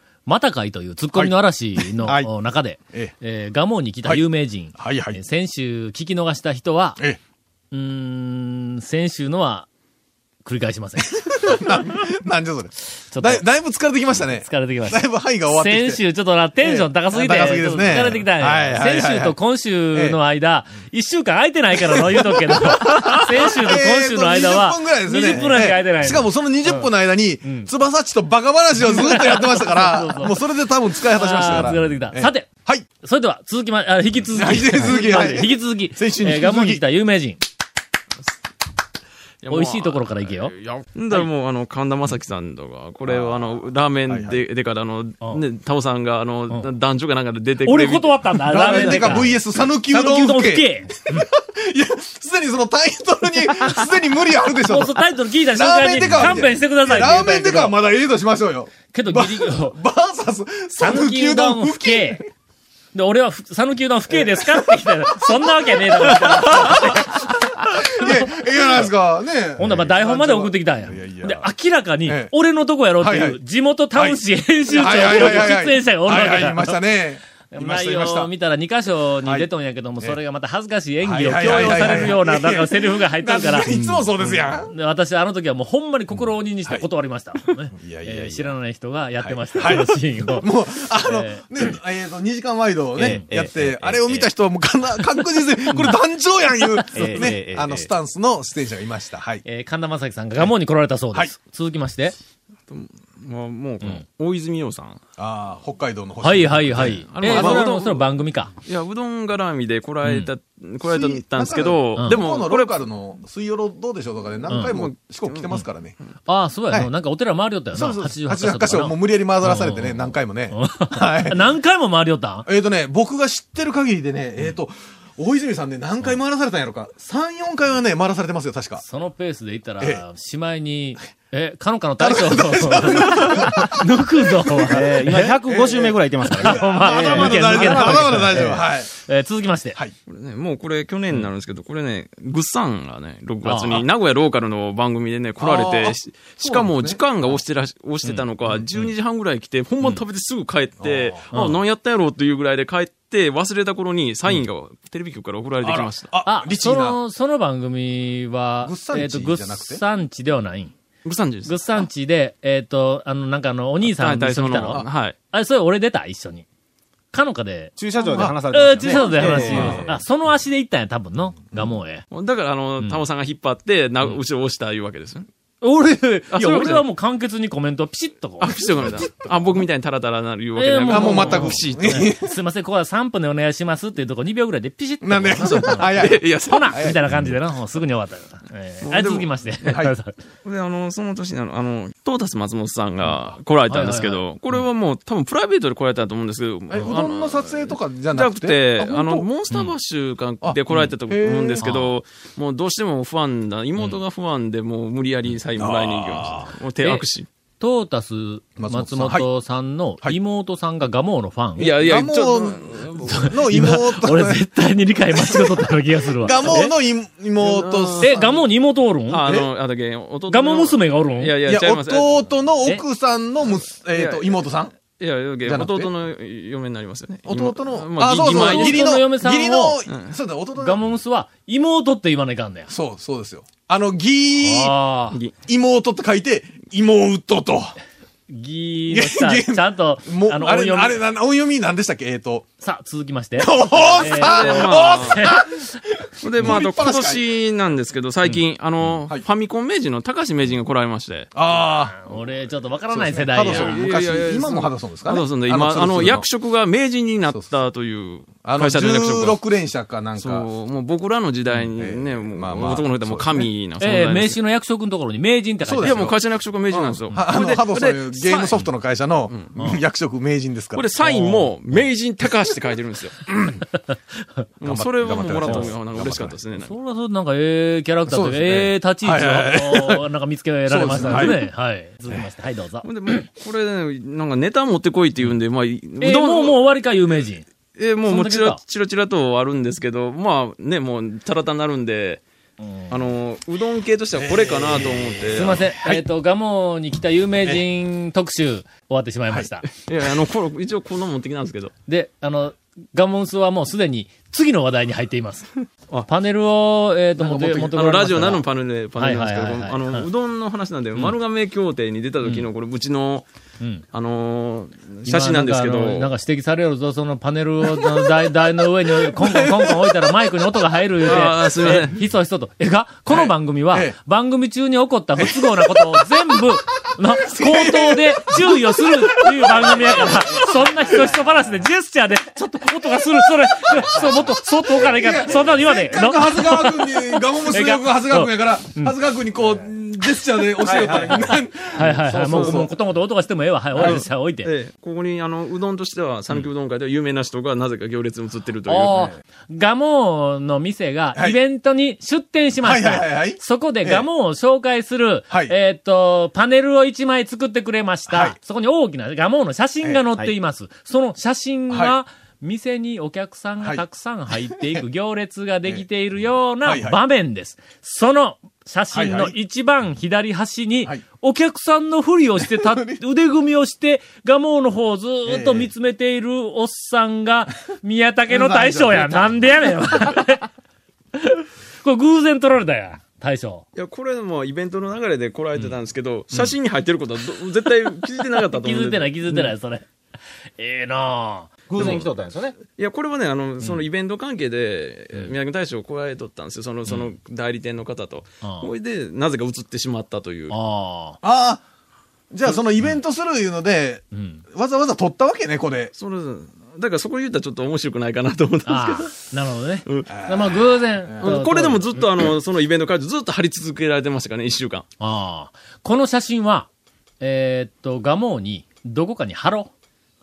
またかいというツッコミの嵐のはいお中で、ええーガモに来た有名人、はいはいえー先週聞き逃した人は、えうーん、先週のは、繰り返しません。ち なんじゃそれ。ょっとだいだいぶ疲れてきましたね。疲れてきましだいぶ範囲が終わた。って先きて。週ちょっとな、テンション高すぎて、ええ高すぎですねちょっと疲れてきたんやはいはいはいはい先週と今週の間、一週間空いてないからの言うとく けど、先週と今週の間はえーと20分ぐらい、です20ね。分ぐらいしか空いてないの。しかもその20分の間うにん、翼っちとバカ話をずっとやってまし そうそたかうそら、うもうそれで多分使い果たしましたかあら。ー疲れてきたええさて。はい。それでは、続きま、あ引き続き。 引き続きはい引き続き。先週にえー引きガ続きモンに来た有名人。いや美味しいところから行けよ。いや、だからもう、あの、神田正輝さんとか、これはあの、ラーメンで、でから、あの、うんね、タオさんが、あの、う男女かなんかで出てく俺るみたい断ったんだ、ラーメンデカラーメン VS 讃岐デカう讃ど岐うんどん吹吹け。け。いや、すでにそのタイトルに、すでに無理あるでしそょうそう、。タイトル聞いた瞬ラー間メンにデカは勘弁してくださいって言ラうたーんメやンけデどカはまだエイドしましょうよ。けど、バギリ、バーサス、サヌ讃キ岐ううどどんん不不 景。景。で、俺はふ、サヌキうどん不景ですかって聞いたら、そんなわけねえだろ。いや、いいじゃないですか。ねえほんならまあ台本まで送ってきたんや。いやいやで、明らかにええ、俺のとこやろってはいいはう、い地元タウン市編集長のはいはいはいは喫い煙者がおるわけはいはい、いましただ。ね。いました、内いまし容たを。見たら2箇所に出とんやけども、それがまた恥ずかしい演技を強はいはいは要いはいされるような、なんかセリフが入っとるから。 いつもそうですやん。で私、あの時はもうほんまに心を鬼にして断りました。ねいやいやいやえー知らない人がやってましはた。いそのシーンを。もう、あの、えね、えっと、2時間ワイドをね、ええやっえええてえ、あれを見た人はもうかな、 確実に、これ団長やんいう、 ええええね、あの、スタンスの出演者がいました。はい。えー神田正輝さんがガモンに来られたそうです。はい続きまして、もう、もうこの大泉洋さん。ああ、北海道の星。はいはいはい。あえれまあそれはうどんそれは番組か。いや、うどん絡みで来られた、来られたんですけだからど、うででも、も、のこロれー、カルの水曜ロどうでしょうとかで何回うもん四国来てますからね。ああ、そうやはの。いなんかお寺回りよったよそな。うそう。 88 88箇所箇か所もうな。無理やり回らされてね、うん何回もね。 はい。何回も回りよったんえっ、とね、僕が知ってる限りでね、えっ、と、大泉さんね、何回回らされたんやろか。3、4回はね、回らされてますよ、確か。そのペースでいったえら、しまいに、え、かのかの大将、 抜くぞ。えー今150名ぐらいいてますからね。お前まだまだ大抜け丈夫。なまだまだ大丈え夫。えはい。えー続きまして。はいね、もうこれ去年になるんですけど、これね、グッサンがね、6あ月あに名古屋ローカルの番組でね、来られああて、ししかも時間が押してらし、押してたのか、12時半ぐらい来て、本番食べてすぐ帰って、あ、何やったやろうというぐらいで帰って、忘れた頃にサインがテレビ局から送られてきました。ああ、、リッチそーな。の、その番組は、ぐっさんちえっと、ぐっじゃなくてさんちではないん。グッサンジです。ぐっさんちで、えっと、あの、なんかあの、お兄さんと一緒に来た大体そののはい。あれ、それ俺出た一緒に。かのかで、駐車場で話さえれてー、小さなで話ええあ、その足で行ったんや、多分の。ガモへ。だから、あの、タモさんが引っ張って、な、後ろ押したいうわけですよね。俺、いあや、そういうわけじゃない俺はもう簡潔にコメントをピシッとこうあ、。ピシッとごめんなさいあ、僕みたいにタラタラなるいうわけじゃなくえてえあ、もうま全く不思議。すいません、ここは3分でお願いしますっていうとこ2秒ぐらいでピシッと。 なんで、早い。 いや、ほなみたいな感じでな、もうすぐに終わったから。ええはい、続きまして。はい。で、あの、その年にあの、あの、トータス松本さんが来られたんですけはいはいど、これはもう多分プライベートで来られたと思うんですけど、え、うどんの撮影とかじゃじゃななくくてて、あの、本モンスターバッシュかで来られたと思うんですけど、もうどうしても不安だ、妹が不安で、もう無理やりサインもらいに行きました。もう手握手。トータス松松本本さんの妹さんがガモーのファン。いやい当や、ガちモょっと、ーの今妹。俺絶対に理解間違っとったような気がするわ。ガモーのい妹さんえ、えガモーに妹おるんああの、あだけ、弟のガモ娘がおるんいやいいや、や違い、ます。弟の奥さんのむす、えっと、いや妹さんいや、だけじゃなくて弟の嫁になりますよね。弟の、まあ、あ、そう義そう、妹義で理すの、弟の嫁さんを義理の、そうだ、弟のガモ娘は妹って言わないかんねや。そう、そうですよ。あの、義ああ。妹って書いて、妹と。ギーのさ、ちゃんと、もう、あの、あ音れ、読あれ、み。な音読みなんでしたっけえっと。さあ、続きまして。おーさでんまあで、まあ、あもとう立派な今司年なんですけど、最近、あの、はいファミコン名人の高橋名人が来られまして、あ俺、ちょっとわからあ。ない世代ハやド。ソン、いやいやいや昔、今もハドソンですかね。あとその今、あの、役所、職が名人になったという、あの、会社の役職が。 16連射かなんそか。う、もう僕らの時代にえね、えもう、まあまあ男の人はもう神な存在ええ、で名す刺の役職のところに名人って書いてあそるうですいや、よもう会社の役職が名人なんですよ。ああの、ハドソンいうでゲームソフトの会社の 役職名人ですかこられ。サインも、名人高橋って書いてる んですよ。うんもうそれはもうもらった頑張ってのがなんか嬉しかったですね。なんかそれはそう、なんか、ええキャラクターとそいううか、ですええ立ちね位置を、はいおーなんか見つけられましたそね。うですねはい。続きまして、はい、どうぞほ。んで、もう、これね、なんかネタ持ってこいって言うんで、まあ、うええどんもう、もう終わりか、有名人。えーもう、そんもだうけちから、ちらちらとあるんですけど、まあね、もう、たらたになるんで、あの、うどん系としてはこれかなと思って。すいません。はいえっ、と、ガモに来た有名人特集、終わってしまいました。いや、あの、これ、一応こんな持ってきたんですけど。で、あの、ガモンスはもうすでに次の話題に入っています。パネルを、えっ、と、持って、持ってあこらの、れまラしジたオがなのパネルで、パネルなんですけはいはいはいはいど、あの、うどんの話なんで、丸亀協定に出た時の、これ、うちの、んあのー、今写真なんですけどかあ、のなんか指摘されるぞ、そのパネルを、あの台、台の上にコンコンコンコン置いたらマイクに音が入る言うて、あーすいませんえひそひそと。えが、この番組はええ、番組中に起こった不都合なことを全部、の、口頭で注意をするっていう番組やから、そんなひそひそ話でジェスチャーで、ちょっと音がする、それ、そう、もっと、そっと置かないから、そんなの言わねえ。の長谷川君に、ガモ娘役が長谷川君やから、長谷川君にこう、ジェスチャーで教えたら、なんはいはいはい。もう、そうもう、こともと音がしてもええわ。はい、おい、じゃあ置いて。ええここに、あの、うどんとしては、讃岐うどん会では有名な人が、なぜか行列に映ってるという。おーガモーの店がはいイベントに出店しました。はいはいはいはいそこでええガモーを紹介する、はいえーっと、パネルを1枚作ってくれました。はいそこに大きなガモーの写真が載っています。その写真が、店にお客さんがたくさん入ってい く行列ができているようなはいはい場面です。その写真はいのはい一番左端にはい、お客さんのふりをして た、腕組みをして、ガモーの方をずーっと見つめているおっさんが、宮武の大将や。なんでやねん。 これ偶然撮られたやん、大将。いや、これもイベントの流れで来られてたんですけど、写真に入ってることはど絶対気づいてなかったと気思うんで。づいてない、気づいてない、それ。ええなぁ。偶然来とったんですよね。いや、これはね、あの、そのイベント関係で、えー宮城大将を来られとったんですよ。その、その代理店の方と。ああほいで、なぜか映ってしまったという。ああ。ああ、じゃあそのイベントするいうので、うん。わざわざ撮ったわけね、これ。それ、だからそこ言ったらちょっと面白くないかなと思ったんであすけど。 あ、なるほどね。うんまあ偶然。うんこれでもずっと。とあの、そのイベント会場ずっと貼り続けられてましたからね、一週間。 ああ。この写真は、えーっと、ガモに、どこかに貼ろう。